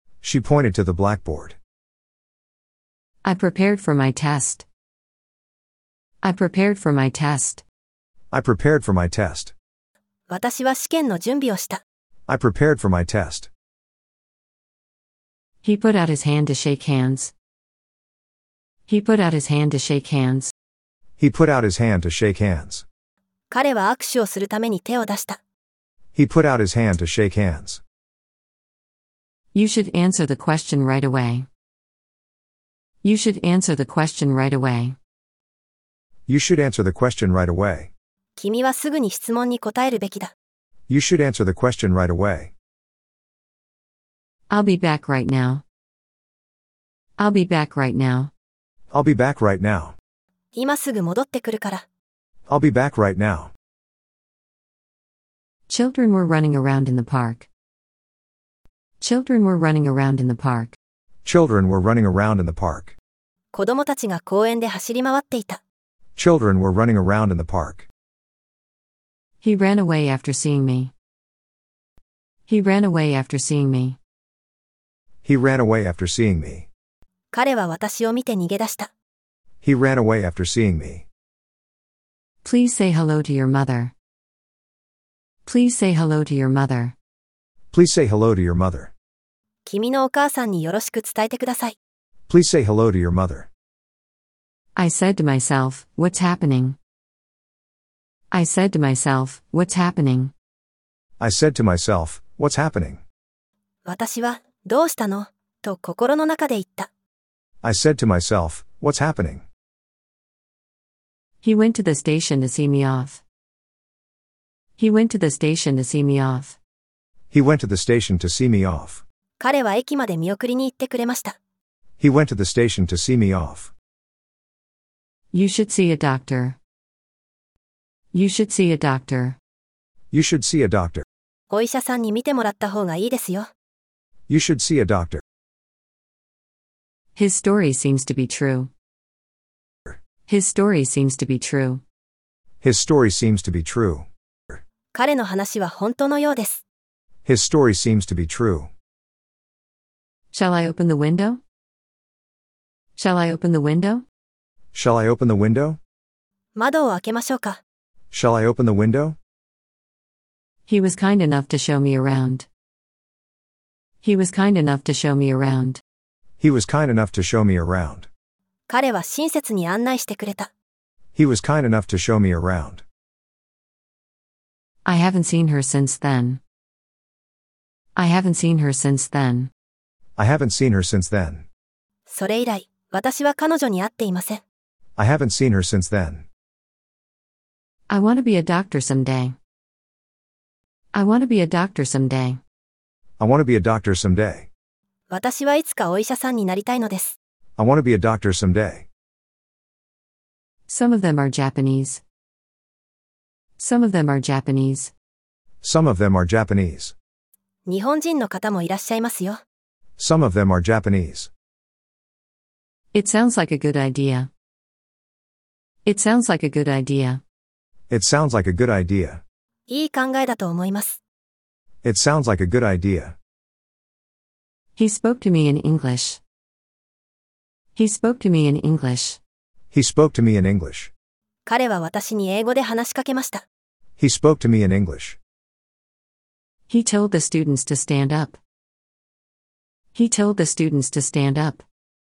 She pointed to the blackboard. I prepared for my test. I prepared for my test. I prepared for my test. 私は試験の準備をした。 I prepared for my test. He put out his hand to shake hands. He put out his hand to shake hands. He put out his hand to shake hands. 彼は握手をするために手を出した。 He put out his hand to shake hands. You should answer the question right away. You should answer the question right away. You should answer the question right away. 君はすぐに質問に答えるべきだ。 You should answer the question right away. I'll be back right now. I'll be back right now. I'll be back right now. 今すぐ戻ってくるから。 I'll be back right now. Children were running around in the park. Children were running around in the park. Children were running around in the park. 子供たちが公園で走り回っていた。 Children were running around in the park. He ran away after seeing me. He ran away after seeing me. He ran away after seeing me. 彼は私を見て逃げ出した。 He ran away after seeing me. Please say hello to your mother. Please say hello to your mother. Please say hello to your mother. 君のお母さんによろしく伝えてください。 Please say hello to your mother. I said to myself, what's happening? I said to myself, what's happening? I said to myself, what's happening? 私は、どうしたのと心の中で言った。 I said to myself, what's happening? He went to the station to see me off. He went to the station to see me off. He went to the station to see me off. 彼は駅まで見送りに行ってくれました。 He went to the station to see me off. You should see a doctor. You should see a doctor. You should see a doctor. お医者さんに見てもらった方がいいですよ。 You should see a doctor. His story seems to be true. His story seems to be true. His story seems to be true. 彼の話は本当のようです。 His story seems to be true. Shall I open the window? Shall I open the window? Shall I open the window? 窓を開けましょうか。 Shall I open the window? He was kind enough to show me around. He was kind enough to show me around. He was kind enough to show me around. 彼は親切に案内してくれた。 He was kind enough to show me around. I haven't seen her since then. I haven't seen her since then. I haven't seen her since then. それ以来、私は彼女に会っていません。 I haven't seen her since then. I want to be a doctor someday. I want to be a doctor someday. I want to be a doctor someday. 私はいつかお医者さんになりたいのです。 I want to be a doctor someday. Some of them are Japanese. Some of them are Japanese. Some of them are Japanese. 日本人の方もいらっしゃいますよ。 Some of them are Japanese. It sounds like a good idea. It sounds like a good idea. It sounds like a good idea. いい考えだと思います。 It sounds like a good idea. He spoke to me in English. He spoke to me in English. He spoke to me in English. 彼は私に英語で話しかけました。 He spoke to me in English. He told the students to stand up. He told the students to stand up.